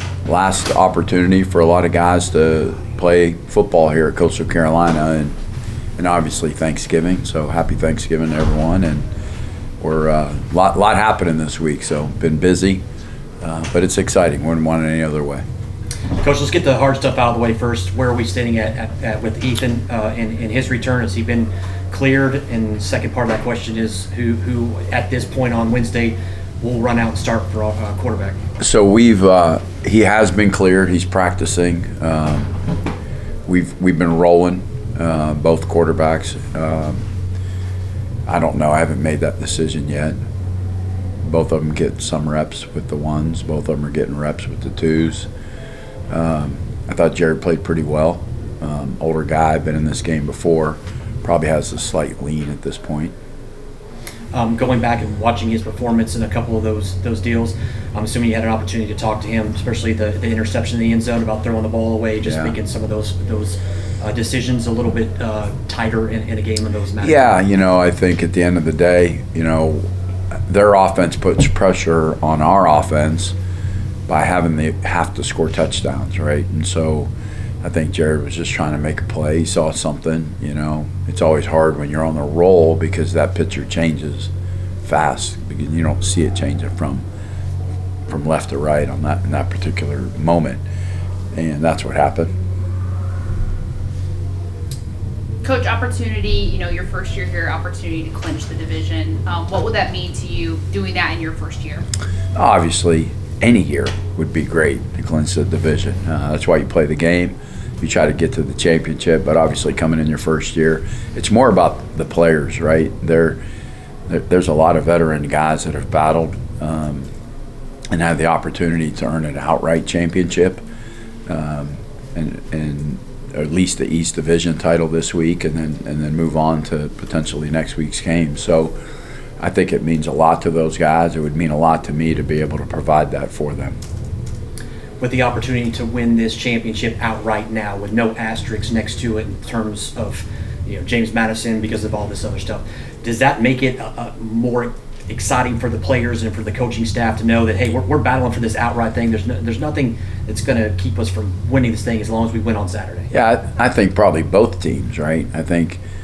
last opportunity for a lot of guys to play football here at Coastal Carolina, and and obviously Thanksgiving. So happy Thanksgiving to everyone, and we're a uh, lot lot happening this week. So been busy, uh, but it's exciting. Wouldn't want it any other way. Coach, let's get the hard stuff out of the way first. Where are we standing at, at, at with Ethan uh, in, in his return? Has he been cleared? And second part of that question is who, who at this point on Wednesday will run out and start for uh, quarterback? So we've uh, he has been cleared. He's practicing. Um, we've we've been rolling uh, both quarterbacks. Um, I don't know. I haven't made that decision yet. Both of them get some reps with the ones. Both of them are getting reps with the twos. Um, I thought Jarrett played pretty well. Um, older guy, been in this game before, probably has a slight lean at this point. Um, going back and watching his performance in a couple of those those deals, I'm assuming you had an opportunity to talk to him, especially the, the interception in the end zone about throwing the ball away, just Yeah. making some of those those uh, decisions a little bit uh, tighter in, in a game of those matter. Yeah, you know, I think at the end of the day, you know, their offense puts pressure on our offense by having they have to score touchdowns, right? And so I think Jarrett was just trying to make a play. He saw something, you know. It's always hard when you're on the roll because that picture changes fast because you don't see it changing from from left to right on that in that particular moment. And that's what happened. Coach, opportunity, you know, your first year here, opportunity to clinch the division. Um, what would that mean to you doing that in your first year? obviously any year would be great to clinch the division. Uh, that's why you play the game. You try to get to the championship, but obviously coming in your first year, it's more about the players, right? There, there there's a lot of veteran guys that have battled um, and have the opportunity to earn an outright championship, um, and and at least the East Division title this week, and then and then move on to potentially next week's game. So. I think it means a lot to those guys. It would mean a lot to me to be able to provide that for them. With the opportunity to win this championship outright now with no asterisks next to it in terms of you know James Madison because of all this other stuff. Does that make it uh, uh, more exciting for the players and for the coaching staff to know that hey we're, we're battling for this outright thing. There's no, there's nothing that's going to keep us from winning this thing as long as we win on Saturday. Yeah, I, I think probably both teams, right? I think